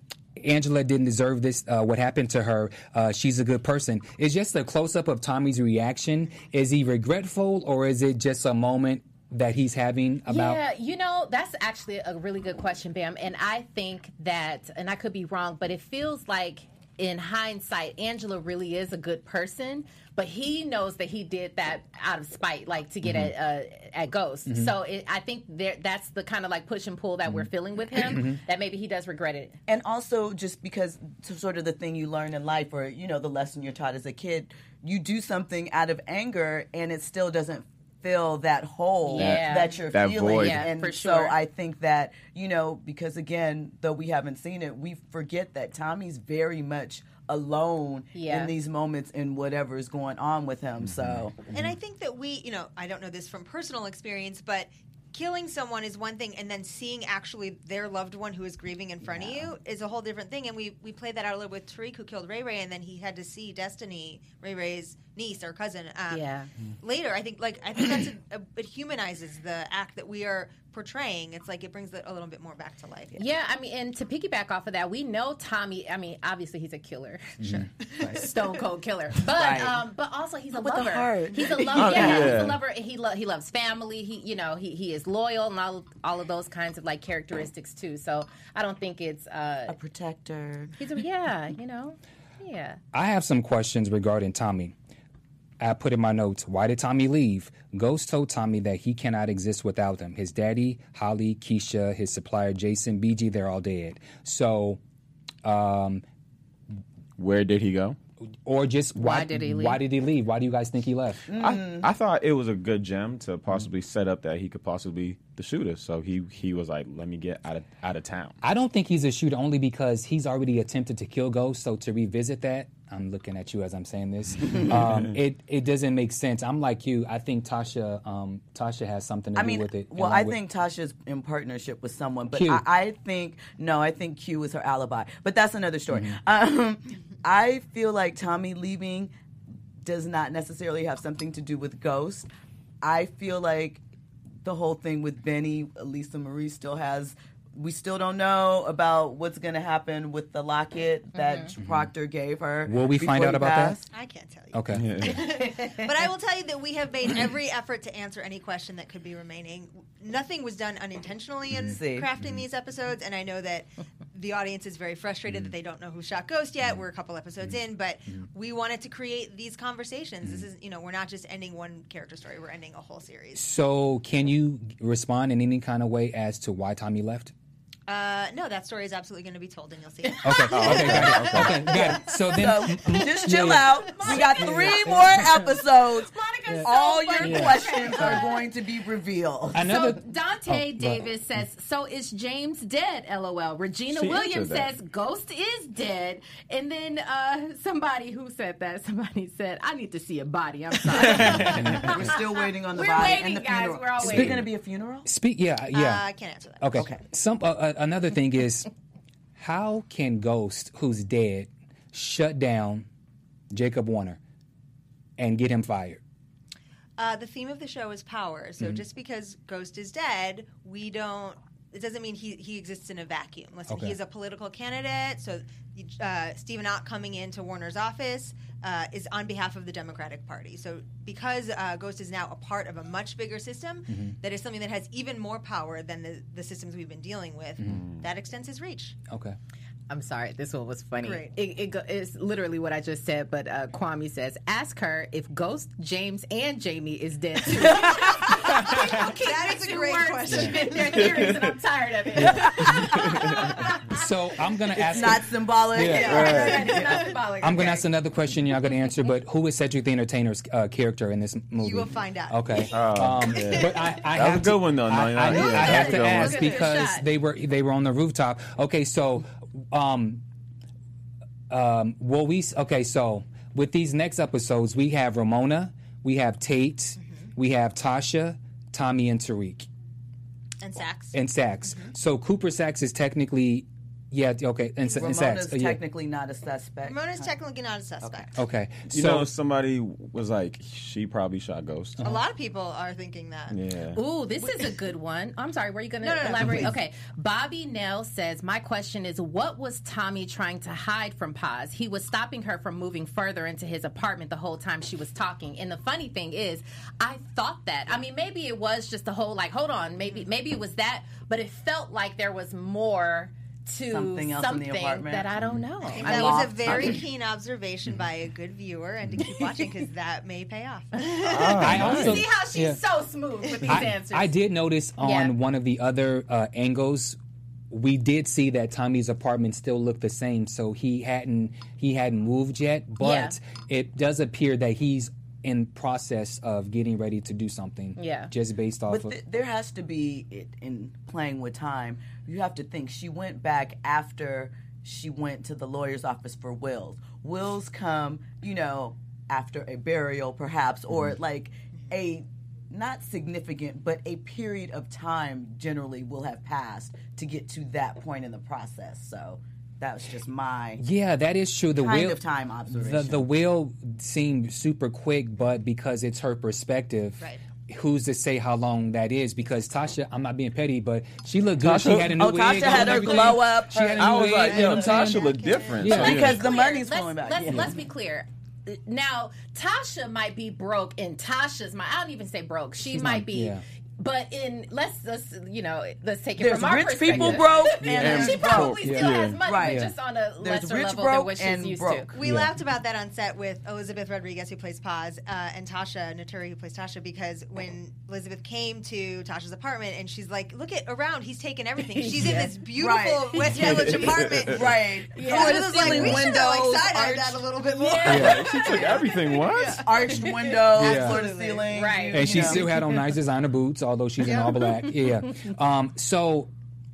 Angela didn't deserve this, uh, what happened to her, uh, she's a good person. It's just a close up of Tommy's reaction. Is he regretful, or is it just a moment that he's having about? Yeah, you know, that's actually a really good question, Bamm. And I think that, and I could be wrong, but it feels like in hindsight, Angela really is a good person, but he knows that he did that out of spite, like to get Mm-hmm. at uh, at Ghost. So it, I think there, that's the kind of like push and pull that we're Mm-hmm. feeling with him. That maybe he does regret it. and also just because sort of the thing you learn in life or you know the lesson you're taught as a kid you do something out of anger and it still doesn't fill that hole Yeah. that you're That feeling void. Yeah, and for so i think that you know because again though we haven't seen it we forget that tommy's very much alone Yeah. in these moments and whatever is going on with him so And I think that we, you know, I don't know this from personal experience, but killing someone is one thing, and then seeing actually their loved one who is grieving in front of you is a whole different thing. And we we played that out a little with Tariq, who killed Ray Ray, and then he had to see Destiny, Ray Ray's niece or cousin. Um, Yeah. Later, I think like I think that's a, a, it humanizes the act that we are portraying. It's like it brings it a little bit more back to life. Yeah, I mean, and to piggyback off of that, we know Tommy. I mean, obviously he's a killer, Sure. stone cold killer, but Right. um, but also he's a With a lover. heart. He's a lover. yeah, yeah. he's a lover. He lo- he loves family. He you know he he is loyal and all all of those kinds of like characteristics too. So I don't think it's uh a protector he's a yeah you know yeah. I have some questions regarding Tommy. I put in my notes, why did Tommy leave? Ghost told Tommy that he cannot exist without them. His daddy, Holly, Keisha, his supplier, Jason, BG, they're all dead. So, um, Where did he go? Or just why, Why did he leave? Why did he leave? Why do you guys think he left? I, I thought it was a good gem to possibly set up that he could possibly be the shooter. So he he was like, let me get out of out of town. I don't think he's a shooter only because he's already attempted to kill Ghost. So to revisit that, I'm looking at you as I'm saying this. um, it it doesn't make sense. I'm like you. I think Tasha um, Tasha has something to I do mean, with it. well, along I with- think Tasha's in partnership with someone, but I think no, I think Q is her alibi. But that's another story. Mm-hmm. Um, I feel like Tommy leaving does not necessarily have something to do with Ghost. I feel like the whole thing with Benny, Lisa Marie still has. We still don't know about what's going to happen with the locket that mm-hmm. Mm-hmm. Proctor gave her. Will we find out he about that? I can't tell you. Okay. but I will tell you that we have made every effort to answer any question that could be remaining. Nothing was done unintentionally in See. crafting mm-hmm. these episodes, and I know that the audience is very frustrated that mm. they don't know who shot Ghost yet. Mm. We're a couple episodes mm. in, but we wanted to create these conversations. This is, you know, we're not just ending one character story; we're ending a whole series. So, can you respond in any kind of way as to why Tommy left? Uh, no, that story is absolutely going to be told, and you'll see it. Oh, okay, okay, got it. Okay, got it. So then, So just chill out. We got three more episodes. Monica's so All your funny. questions are going to be revealed. another. So Dante Oh, Davis says, "So is James dead?" LOL. Regina She Williams answered that. says, "Ghost is dead." And then uh, somebody who said that, somebody said, "I need to see a body." I'm sorry. We're still waiting on the We're body waiting, and the guys. funeral. We're all Is waiting. it going to be a funeral? Speak. Yeah, Uh, yeah. I can't answer that. Okay. Okay. Some uh, uh, another thing is, how can Ghost, who's dead, shut down Jacob Warner and get him fired? Uh, the theme of the show is power. Mm-hmm. So just because Ghost is dead, we don't. It doesn't mean he, he exists in a vacuum. Listen, Okay. he's a political candidate. So uh, Stephen Ott coming into Warner's office uh, is on behalf of the Democratic Party. So because uh, Ghost is now a part of a much bigger system Mm-hmm. that is something that has even more power than the, the systems we've been dealing with, Mm-hmm. that extends his reach. Okay. I'm sorry, this one was funny. Great. It, it it's literally what I just said, but uh, Kwame says, "Ask her if Ghost, James, and Jamie is dead too." People That is a great words question. to fit their theories, and I'm tired of it. So I'm gonna ask. Not symbolic. It's not symbolic, I'm gonna okay. ask another question. You're not gonna answer, but who is Cedric the Entertainer's uh, character in this movie? You will find out. Okay. Oh, um, yeah. But I, I That was a good to, one, though. No, I, I, yeah, I have to ask because they were they were on the rooftop. Okay, so um, um, well, we okay. So with these next episodes, we have Ramona, we have Tate, Mm-hmm. we have Tasha, Tommy, and Tariq, And Saxe. and Saxe. Mm-hmm. So Cooper Saxe is technically, yeah, okay, and, and Ramona's Saxe. uh, yeah. technically not a suspect. Ramona's technically not a suspect. Okay, You so know, somebody was like, she probably shot Ghost. A lot of people are thinking that. Yeah. Ooh, this is a good one. I'm sorry, were you going to No, no, no, elaborate? please. Okay. Bobby Nell says, My question is, what was Tommy trying to hide from Paz? He was stopping her from moving further into his apartment the whole time she was talking. And the funny thing is, I thought that. I mean, maybe it was just the whole like, hold on, maybe maybe it was that, but it felt like there was more to Something else in the apartment. that I don't know. I that was a lost- very keen observation by a good viewer, and to keep watching because that may pay off. I also See how she's yeah. so smooth with these I, answers. I did notice on Yeah. one of the other uh, angles we did see that Tommy's apartment still looked the same so he hadn't he hadn't moved yet but it does appear that he's in process of getting ready to do something Yeah. just based off But of th- there has to be it in playing with time. You have to think she went back after she went to the lawyer's office for wills. Wills come, you know, after a burial, perhaps, or Mm-hmm. like a not significant, but a period of time generally will have passed to get to that point in the process. So that was just my Yeah, that is true. The kind wheel, of time the observation. the wheel seemed super quick, but because it's her perspective. Right. Who's to say how long that is? Because Tasha, I'm not being petty, but she looked good. She had a new Oh, Tasha had her everything. glow up, She had a her- new I was wig, like, you know yo, what I'm saying? Tasha looked different. Yeah. So, Because yeah. the clear. money's let's, flowing back. Let's, Yeah. let's be clear. Now, Tasha might be broke in Tasha's mind. I don't even say broke. She She's might not- be. yeah. But in let's let's you know let's take it There's from our rich perspective. people broke and Yeah. there's she broke. probably still Yeah. has money, Right. but just on a There's lesser rich level than what she's used broke. to. We laughed about that on set with Elizabeth Rodriguez, who plays Paz, uh, and Tasha Naturi, who plays Tasha, because when Elizabeth came to Tasha's apartment and she's like, "Look at around, he's taken everything." She's in this beautiful Right. West Village apartment. Right. Yeah. Floor to was like, ceiling we should have like windows, side-eyed arched, that a little bit more. Yeah, she took everything. What? arched windows, floor to ceiling. Right. and she still had on nice designer boots, although she's in all black. Yeah. Um, so